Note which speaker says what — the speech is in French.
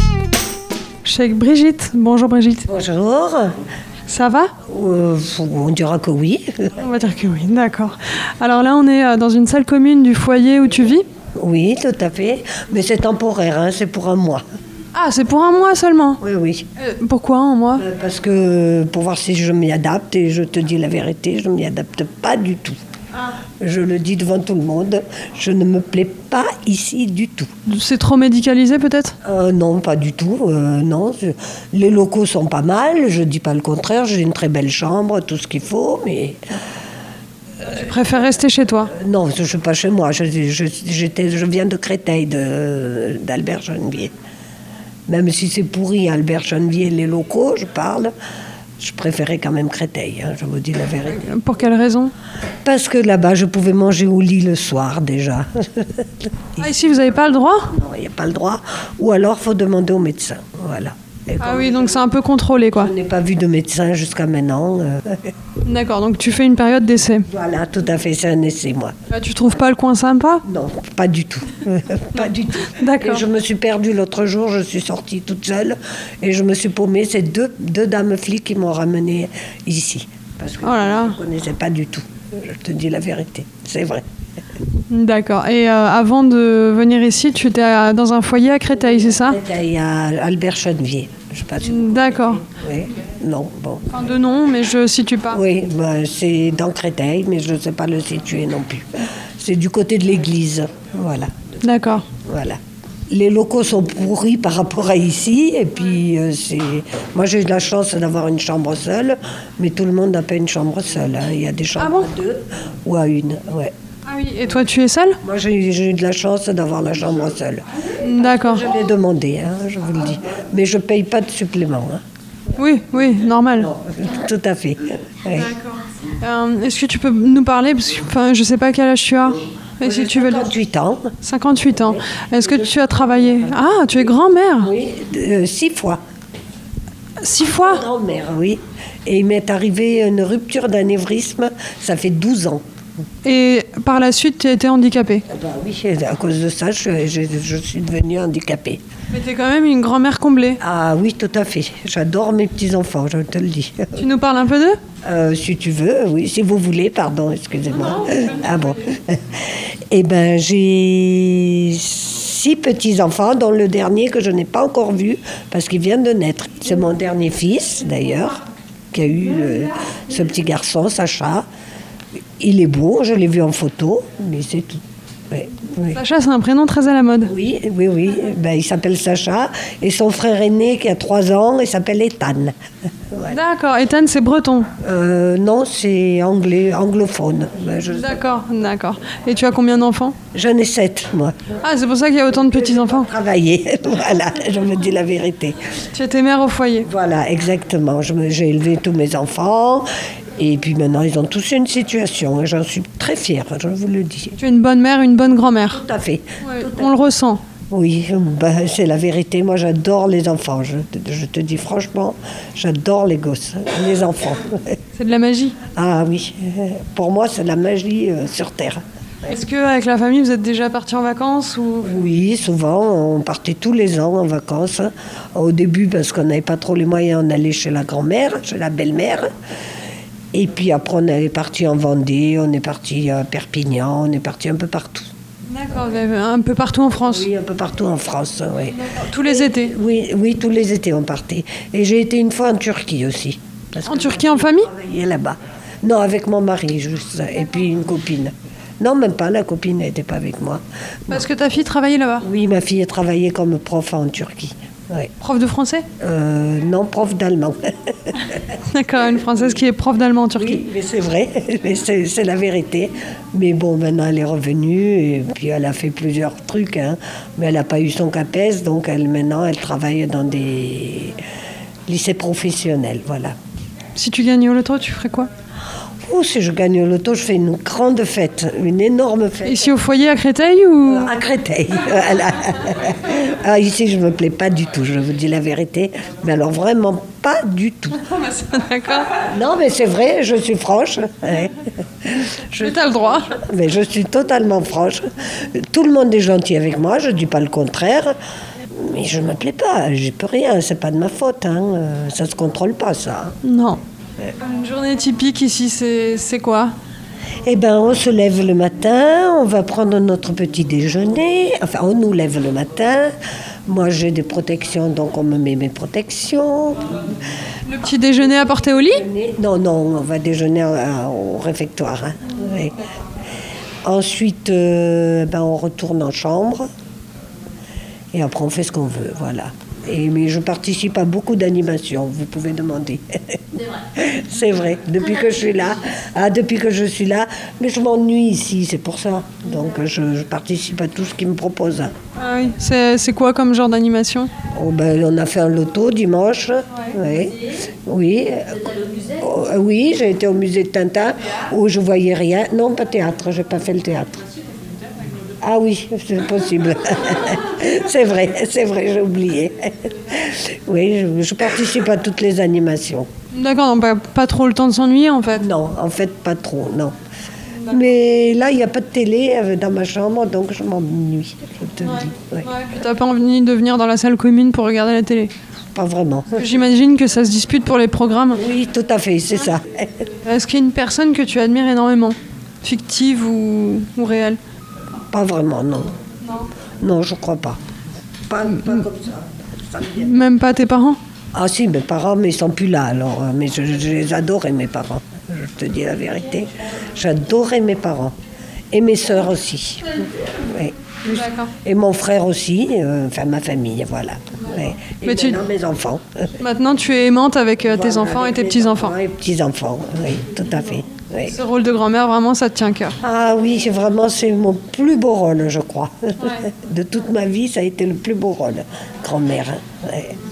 Speaker 1: Je suis avec Brigitte. Bonjour Brigitte.
Speaker 2: Bonjour,
Speaker 1: Ça va
Speaker 2: Euh, on dira que oui.
Speaker 1: On va dire que oui, d'accord. Alors là, on est euh, dans une salle commune du foyer où tu vis.
Speaker 2: Oui, tout à fait. Mais c'est temporaire, hein, c'est pour un mois.
Speaker 1: Ah, c'est pour un mois seulement.
Speaker 2: Oui, oui.
Speaker 1: Euh, Pourquoi un mois
Speaker 2: Euh, Parce que pour voir si je m'y adapte, et je te dis la vérité, je ne m'y adapte pas du tout. Je le dis devant tout le monde, je ne me plais pas ici du tout.
Speaker 1: C'est trop médicalisé peut-être
Speaker 2: Euh, non, pas du tout. euh, non, Je- les locaux sont pas mal, je dis pas le contraire, j'ai une très belle chambre, tout ce qu'il faut, mais
Speaker 1: Tu préfères rester chez toi.
Speaker 2: non, je ne suis pas chez moi. Je, je- j'étais- je viens de Créteil, de- d'Albert Genevier. Même si c'est pourri, Albert Genevier, les locaux, je parle, je préférais quand même Créteil, hein, je vous dis la vérité.
Speaker 1: Pour quelle raison
Speaker 2: Parce que là-bas, je pouvais manger au lit le soir déjà.
Speaker 1: Ah, ici, vous n'avez pas le droit
Speaker 2: Non, Il n'y a pas le droit. Ou alors, faut demander au médecin. Voilà. Et
Speaker 1: Ah
Speaker 2: comme
Speaker 1: oui, donc c'est un peu contrôlé quoi.
Speaker 2: Je n'ai pas vu de médecin jusqu'à maintenant. euh,
Speaker 1: D'accord, donc tu fais une période d'essai.
Speaker 2: voilà, tout à fait, c'est un essai, moi.
Speaker 1: Bah, tu trouves pas le coin sympa
Speaker 2: Non, pas du tout. pas du tout.
Speaker 1: D'accord.
Speaker 2: Et je me suis perdue l'autre jour, je suis sortie toute seule et je me suis paumée. C'est deux, deux dames flics qui m'ont ramenée ici. Parce que
Speaker 1: Oh là là.
Speaker 2: je ne connaissais pas du tout. Je te dis la vérité, c'est vrai.
Speaker 1: D'accord. Et euh, avant de venir ici, tu étais à- dans un foyer à Créteil, c'est ça
Speaker 2: C'était Il y a Albert Chenevier. Je sais pas si vous-
Speaker 1: D'accord.
Speaker 2: Oui, non, bon.
Speaker 1: Enfin, de nom, mais je situe pas.
Speaker 2: Oui, ben, c'est dans Créteil, mais je ne sais pas le situer non plus. C'est du côté de l'église. Voilà.
Speaker 1: D'accord.
Speaker 2: Voilà. Les locaux sont pourris par rapport à ici. Et puis, euh, c'est... moi, j'ai eu de la chance d'avoir une chambre seule, mais tout le monde n'a pas une chambre seule. hein. Il y a des chambres
Speaker 1: bon
Speaker 2: à deux ou à une. Ouais.
Speaker 1: Ah oui, et toi, tu es seule
Speaker 2: Moi, j'ai, eu- j'ai eu de la chance d'avoir la chambre seule.
Speaker 1: D'accord.
Speaker 2: Je l'ai demandé, hein, je vous le dis. Mais je ne paye pas de supplément. hein.
Speaker 1: Oui, oui, normal.
Speaker 2: Tout à fait. Ouais.
Speaker 1: Euh, Est-ce que tu peux nous parler Parce que enfin, je sais pas quel âge tu as. Et si
Speaker 2: J'ai
Speaker 1: tu veux le-
Speaker 2: 58 ans,
Speaker 1: 58 ans. Est-ce que tu as travaillé Ah, tu es grand-mère
Speaker 2: oui, euh, six fois.
Speaker 1: Six fois
Speaker 2: Grand-mère, oui. Et il m'est arrivé une rupture d'anévrisme, ça fait 12 ans.
Speaker 1: Et par la suite, tu as été handicapée.
Speaker 2: Ah bah oui, et à cause de ça, je, je- je suis devenue handicapée.
Speaker 1: Mais tu es quand même une grand-mère comblée.
Speaker 2: Ah oui, tout à fait. J'adore mes petits-enfants, je te le dis.
Speaker 1: Tu nous parles un peu d'eux
Speaker 2: Euh, si tu veux, oui, si vous voulez, pardon, excusez-moi. Ah bon. Eh ben, j'ai six petits-enfants, dont le dernier que je n'ai pas encore vu, parce qu'il vient de naître. C'est mon dernier fils, d'ailleurs, qui a eu euh, ce petit garçon, Sacha. Il est beau, je l'ai vu en photo, mais c'est tout. Ouais, ouais.
Speaker 1: Sacha, c'est un prénom très à la mode.
Speaker 2: Oui, oui, oui. Ben, il s'appelle Sacha et son frère aîné qui a trois ans, il s'appelle Ethan. Voilà.
Speaker 1: D'accord, Ethan, c'est breton.
Speaker 2: Euh, non, c'est anglais, anglophone. Ben, je-
Speaker 1: D'accord, d'accord. Et tu as combien d'enfants
Speaker 2: J'en ai sept, moi.
Speaker 1: Ah, c'est pour ça qu'il y a autant de petits-enfants.
Speaker 2: Travailler, voilà, je me dis la vérité.
Speaker 1: Tu étais mère au foyer.
Speaker 2: Voilà, exactement. Je me- J'ai élevé tous mes enfants et puis maintenant ils ont tous une situation et j'en suis très fière, je vous le dis.
Speaker 1: Tu es une bonne mère, une bonne grand-mère.
Speaker 2: Tout à fait.
Speaker 1: On le ressent.
Speaker 2: Oui, ben, c'est la vérité. Moi, j'adore les enfants. Je, te- je te dis franchement, j'adore les gosses, les enfants.
Speaker 1: C'est de la magie.
Speaker 2: Ah oui, euh, pour moi c'est la magie euh, sur Terre.
Speaker 1: Est-ce que avec la famille vous êtes déjà parti en vacances ou
Speaker 2: Oui, souvent on partait tous les ans en vacances. hein. Au début parce qu'on n'avait pas trop les moyens, on allait chez la grand-mère, chez la belle-mère. Et puis après on est parti en Vendée, on est parti à Perpignan, on est parti un peu partout.
Speaker 1: D'accord, vous avez un peu partout en France,
Speaker 2: Oui, un peu partout en France, oui.
Speaker 1: tous les étés.
Speaker 2: Oui, oui, tous les étés on partait. Et j'ai été une fois en Turquie aussi. Parce
Speaker 1: En Turquie en famille
Speaker 2: travaillais là-bas. Non, avec mon mari juste, et puis une copine. Non, même pas, la copine n'était pas avec moi.
Speaker 1: Parce que ta fille travaillait là-bas.
Speaker 2: Oui, ma fille a travaillé comme prof en Turquie. Ouais.
Speaker 1: Prof de français
Speaker 2: Euh, non, prof d'allemand.
Speaker 1: D'accord, une française qui est prof d'allemand en Turquie.
Speaker 2: Oui, mais c'est vrai, mais c'est c'est la vérité. Mais bon, maintenant elle est revenue et puis elle a fait plusieurs trucs, hein. mais elle n'a pas eu son CAPES, donc elle, maintenant elle travaille dans des lycées professionnels. Voilà.
Speaker 1: Si tu gagnes au loto, tu ferais quoi
Speaker 2: Oh, si je gagne au loto, je fais une grande fête, une énorme fête.
Speaker 1: Ici au foyer à Créteil ou
Speaker 2: À Créteil. Voilà. Ah, ici, je ne me plais pas du tout, je vous dis la vérité. Mais alors, vraiment pas du tout.
Speaker 1: D'accord.
Speaker 2: Non, mais c'est vrai, je suis franche. Ouais.
Speaker 1: Je t'as le droit.
Speaker 2: hein. Mais je suis totalement franche. Tout le monde est gentil avec moi, je ne dis pas le contraire. Mais je ne me plais pas, j'y peux rien, c'est pas de ma faute. Hein. Euh, Ça se contrôle pas, ça.
Speaker 1: Non. Une journée typique ici, c'est c'est quoi
Speaker 2: Eh ben, on se lève le matin, on va prendre notre petit déjeuner. Enfin, on nous lève le matin. Moi, j'ai des protections, donc on me met mes protections.
Speaker 1: Le petit déjeuner apporté au lit
Speaker 2: Non, non, on va déjeuner à- au réfectoire. hein. Oui. Ensuite, euh, ben, on retourne en chambre. Et après, on fait ce qu'on veut, voilà. Et, mais je participe à beaucoup d'animations, vous pouvez demander. C'est vrai. Depuis que je suis là, ah, depuis que je suis là, mais je m'ennuie ici, c'est pour ça. Donc je, je participe à tout ce qu'ils me proposent.
Speaker 1: Ah oui. C'est c'est quoi comme genre d'animation
Speaker 2: Oh, ben, on a fait un loto dimanche. Oui. Oui. Oh, euh, oui, j'ai été au musée de Tintin où je voyais rien. Non, pas théâtre, j'ai pas fait le théâtre. Ah oui, c'est possible. c'est vrai, c'est vrai, j'ai oublié. Oui, je, je participe à toutes les animations.
Speaker 1: D'accord, donc pas, pas trop le temps de s'ennuyer en fait.
Speaker 2: Non, en fait, pas trop, non. Mais là, il n'y a pas de télé euh, dans ma chambre, donc je m'ennuie, je te le dis. Ouais.
Speaker 1: Ouais, puis t'as pas envie de venir dans la salle commune pour regarder la télé.
Speaker 2: Pas vraiment.
Speaker 1: J'imagine que ça se dispute pour les programmes.
Speaker 2: Oui, tout à fait, c'est ça.
Speaker 1: Est-ce qu'il y a une personne que tu admires énormément Fictive ou, ou réelle
Speaker 2: Pas vraiment, non. Non, je crois pas. Pas, pas comme ça. Ça me vient.
Speaker 1: Même pas tes parents
Speaker 2: Ah si, mes parents, mais ils sont plus là alors. euh, Mais je, je les adorais, mes parents. Je te dis la vérité. J'adorais mes parents. Et mes sœurs aussi. Oui.
Speaker 1: D'accord.
Speaker 2: Et mon frère aussi. euh, enfin, ma famille, voilà. Oui. Et
Speaker 1: Mais tu-
Speaker 2: maintenant, mes enfants.
Speaker 1: Maintenant, tu es aimante avec euh, tes
Speaker 2: Voilà,
Speaker 1: enfants et
Speaker 2: avec
Speaker 1: tes
Speaker 2: mes
Speaker 1: petits-enfants.
Speaker 2: Et petits-enfants, oui, tout à fait. oui.
Speaker 1: Ce rôle de grand-mère, vraiment, ça te tient à cœur.
Speaker 2: Ah oui, c'est vraiment, c'est mon plus beau rôle, je crois. De toute ma vie, ça a été le plus beau rôle, grand-mère. hein. Ouais.